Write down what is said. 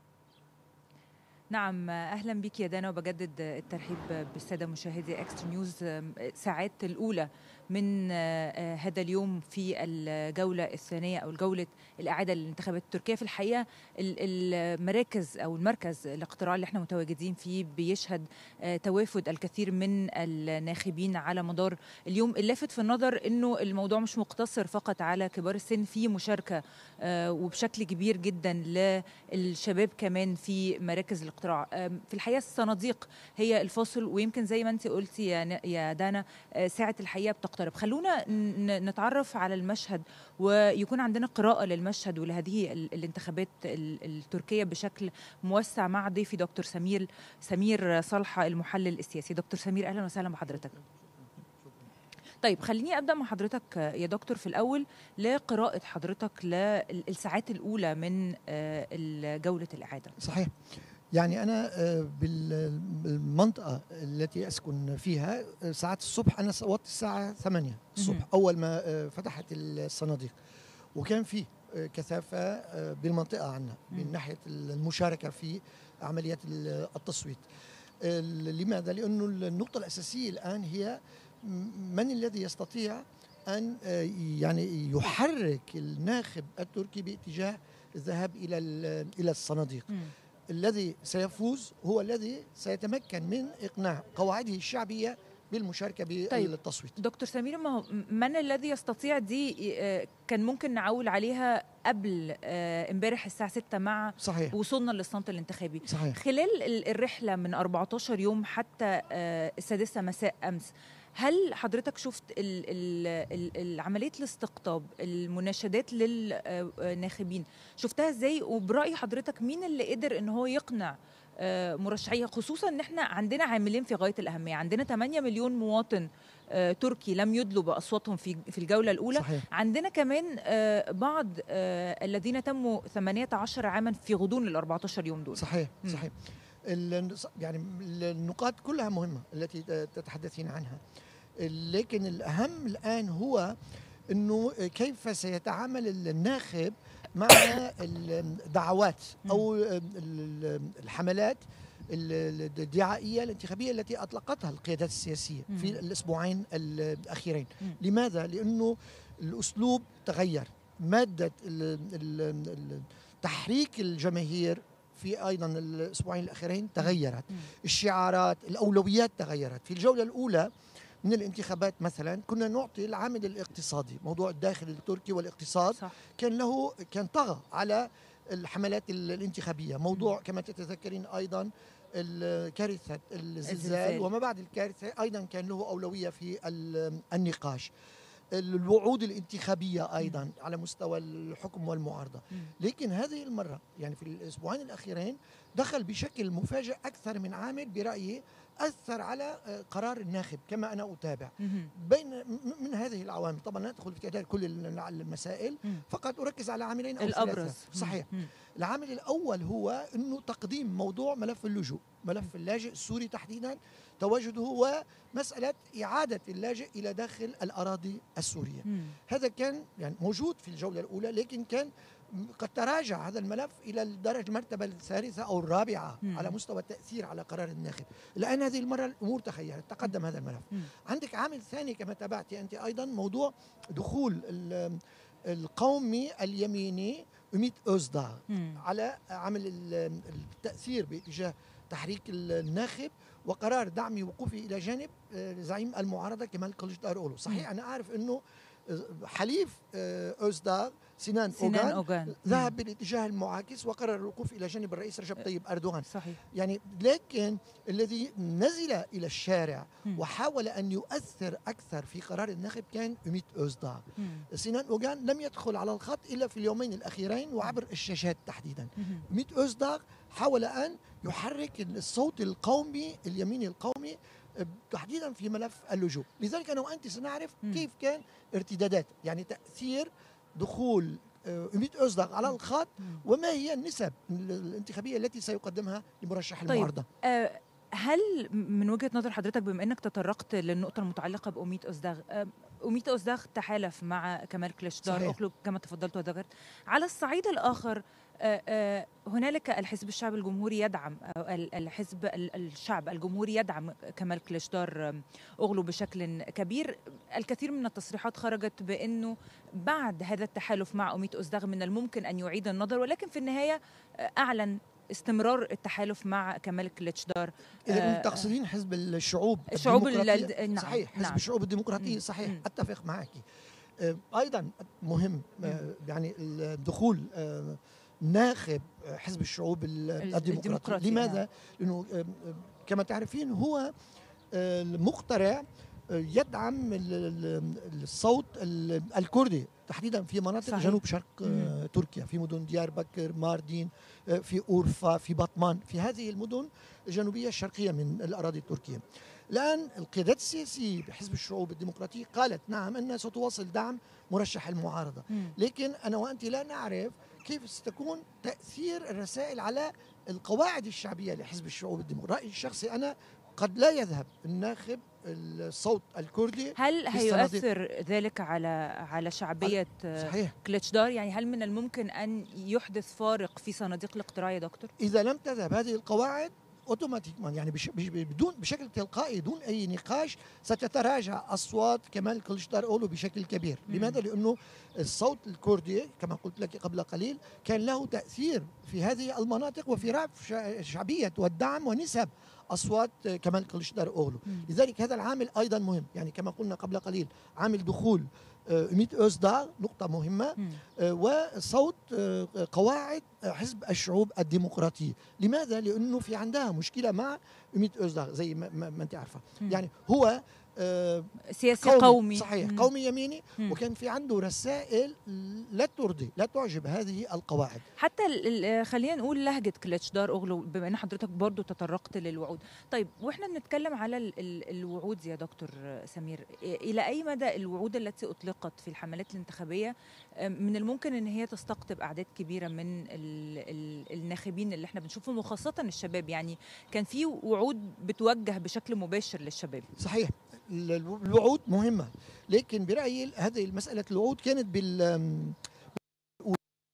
نعم أهلا بك يا دانا وبجدد الترحيب بالسادة مشاهدي أكسترا نيوز. ساعات الأولى من هذا اليوم في الجولة الثانية أو الجولة الإعادة للانتخابات التركية. في الحقيقة المراكز أو المركز الاقتراع اللي إحنا متواجدين فيه بيشهد توافد الكثير من الناخبين على مدار اليوم. اللافت في النظر أنه الموضوع مش مقتصر فقط على كبار السن في مشاركة وبشكل كبير جدا للشباب كمان في مراكز الاقتراع. في الحقيقة الصناديق هي الفاصل ويمكن زي ما أنت قلتي يا دانا ساعة الحقيقة بتقترب خلونا نتعرف على المشهد ويكون عندنا قراءة للمشهد ولهذه الانتخابات التركية بشكل موسع مع ضيفي دكتور سمير سمير صلحة المحلل السياسي. دكتور سمير أهلا وسهلا بحضرتك. طيب خليني أبدأ مع حضرتك يا دكتور في الأول لقراءة حضرتك للساعات الأولى من جولة الإعادة. صحيح. يعني أنا بالمنطقة التي أسكن فيها ساعات الصبح أنا وقت الساعة 8 الصبح أول ما فتحت الصناديق. وكان في كثافة بالمنطقة عنا من ناحية المشاركة في عمليات التصويت. لماذا؟ لأنه النقطة الأساسية الآن هي من الذي يستطيع أن يعني يحرك الناخب التركي باتجاه الذهاب إلى إلى الصناديق. الذي سيفوز هو الذي سيتمكن من إقناع قواعده الشعبية بالمشاركة بالتصويت طيب. دكتور سمير ما من الذي يستطيع دي كان ممكن نعول عليها قبل امبارح الساعة 6 مع صحيح. وصولنا للصمت الانتخابي صحيح. خلال الرحلة من 14 يوم حتى السادسة مساء أمس هل حضرتك شفت ال ال ال عمليه الاستقطاب المناشدات للناخبين شفتها إزاي وبرأي حضرتك مين اللي قدر إن هو يقنع مرشحية خصوصا إن إحنا عندنا عاملين في غاية الأهمية. عندنا 8 مليون مواطن تركي لم يدلوا بأصواتهم في في الجولة الأولى. صحيح. عندنا كمان بعض الذين تموا 18 عاما في غضون ال 14 يوم دول. صحيح صحيح. يعني النقاط كلها مهمة التي تتحدثين عنها. لكن الأهم الآن هو إنه كيف سيتعامل الناخب مع الدعوات أو الحملات الدعائية الانتخابية التي أطلقتها القيادات السياسية في الأسبوعين الأخيرين. لماذا؟ لأنه الأسلوب تغير. مادة تحريك الجماهير في أيضا الأسبوعين الأخيرين تغيرت. الشعارات الأولويات تغيرت. في الجولة الأولى من الانتخابات مثلا كنا نعطي العامل الاقتصادي موضوع الداخل التركي والاقتصاد صح. كان له كان طغى على الحملات الانتخابية موضوع كما تتذكرين أيضا كارثة الزلزال. وما بعد الكارثة أيضا كان له أولوية في النقاش الوعود الانتخابية أيضا م. على مستوى الحكم والمعارضة م. لكن هذه المرة يعني في الأسبوعين الأخيرين دخل بشكل مفاجئ أكثر من عامل برأيي أثر على قرار الناخب كما أنا أتابع. بين من هذه العوامل طبعا لا ادخل في كل المسائل فقط أركز على عاملين أو الأبرز. ثلاثة. صحيح. العامل الأول هو إنه تقديم موضوع ملف اللجوء ملف اللاجئ السوري تحديدا تواجده ومسألة إعادة اللاجئ إلى داخل الأراضي السورية. هذا كان يعني موجود في الجولة الأولى لكن كان قد تراجع هذا الملف إلى الدرجه المرتبه الثالثة أو الرابعة مم. على مستوى التأثير على قرار الناخب الان هذه المرة الأمور تغيرت تقدم هذا الملف مم. عندك عامل ثاني كما تابعتي أنت أيضا موضوع دخول ال- القومي اليميني أميت أوزدار مم. على عمل ال- التأثير باتجاه تحريك الناخب وقرار دعم وقوفه إلى جانب آه، زعيم المعارضة كمال كلجدار أولو صحيح أنا أعرف أنه حليف آه، أوزدار سنان, سنان أوغان أوغان ذهب بالاتجاه المعاكس وقرر الوقوف إلى جانب الرئيس رجب طيب أردوغان صحيح يعني لكن الذي نزل إلى الشارع. وحاول أن يؤثر أكثر في قرار الناخب كان أميت أوزدار. سنان أوغان لم يدخل على الخط إلا في اليومين الأخيرين وعبر الشاشات تحديدا مم. ميت أوزداغ حاول أن يحرك الصوت القومي اليميني القومي تحديدا في ملف اللجوء لذلك أنا وأنت سنعرف. كيف كان ارتدادات يعني تأثير دخول آه، أميت أوزدغ على الخط. وما هي النسب الانتخابية التي سيقدمها لمرشح طيب. المعارضة آه، هل من وجهة نظر حضرتك بما إنك تطرقت للنقطة المتعلقة بأميت أوزداغ أميت أوزداغ تحالف مع كمال كليشدار. أوكلو كما تفضلت وذكرت على الصعيد الآخر آه، آه، هنالك الحزب الشعبي الجمهوري يدعم الحزب ال- الشعب الجمهوري يدعم كمال كليشدار آم، أغلو بشكل كبير. الكثير من التصريحات خرجت بأنه بعد هذا التحالف مع أميت أوزداغ من الممكن أن يعيد النظر ولكن في النهاية آه، أعلن استمرار التحالف مع كمال كليتشدار إذا آه، تقصدين حزب الشعوب الشعوب الديمقراطية ال- نعم، صحيح حزب نعم. الشعوب الديمقراطية مم. صحيح مم. أتفق معك آه، أيضا مهم آه، يعني الدخول آه، ناخب آه، حزب الشعوب ال- الديمقراطي الديمقراطي، لماذا؟ آه، آه، كما تعرفين هو آه، المقترع آه، يدعم ال- ال- الصوت ال- الكردي تحديدا في مناطق صحيح. جنوب شرق آه، تركيا. في مدن ديار بكر ماردين آه، في أورفا في بطمان. في هذه المدن الجنوبية الشرقية من الأراضي التركية. الآن القيادات السياسية بحزب الشعوب الديمقراطي قالت نعم أنها ستواصل دعم مرشح المعارضة. مم. لكن أنا وأنت لا نعرف كيف ستكون تأثير الرسائل على القواعد الشعبية لحزب الشعوب الديمقراطي. رأيي الشخصي أنا قد لا يذهب الناخب الصوت الكردي هل. هيؤثر ذلك على على شعبية صحيح كليتشدار يعني هل من الممكن أن يحدث فارق في صناديق الاقتراع يا دكتور إذا لم تذهب هذه القواعد اوتوماتيكمان يعني بش بش بدون بشكل تلقائي دون أي نقاش ستتراجع أصوات كمال كلشدار أولو بشكل كبير، مم. لماذا؟ لأنه الصوت الكردي كما قلت لك قبل قليل كان له تأثير في هذه المناطق وفي رفع شع- شعبية والدعم ونسب أصوات كمال كلشدار اولو، لذلك هذا العامل أيضا مهم، يعني كما قلنا قبل قليل عامل دخول آه، ميت اوزدار نقطة مهمة. آه، وصوت آه، قواعد آه، حزب الشعوب الديمقراطية لماذا؟ لأنه في عندها مشكلة مع ميت أوزداغ زي ما, أنت عارفة. يعني هو آه، سياسي قومي, قومي صحيح مم. قومي يميني مم. وكان في عنده رسائل لا ترضي لا تعجب هذه القواعد حتى خلينا نقول لهجة كليتشدار أغلو بما إن حضرتك برضو تطرقت للوعود طيب وإحنا بنتكلم على ال- ال- الوعود يا دكتور سمير إلى أي مدى الوعود التي أطلقت في الحملات الانتخابية آم، من الممكن إن هي تستقطب أعداد كبيرة من ال ال الناخبين اللي إحنا بنشوفهم وخاصة الشباب. يعني كان في وعود بتوجه بشكل مباشر للشباب. صحيح. ال- الوعود مهمة لكن برأيي هذه المسألة الوعود كانت بال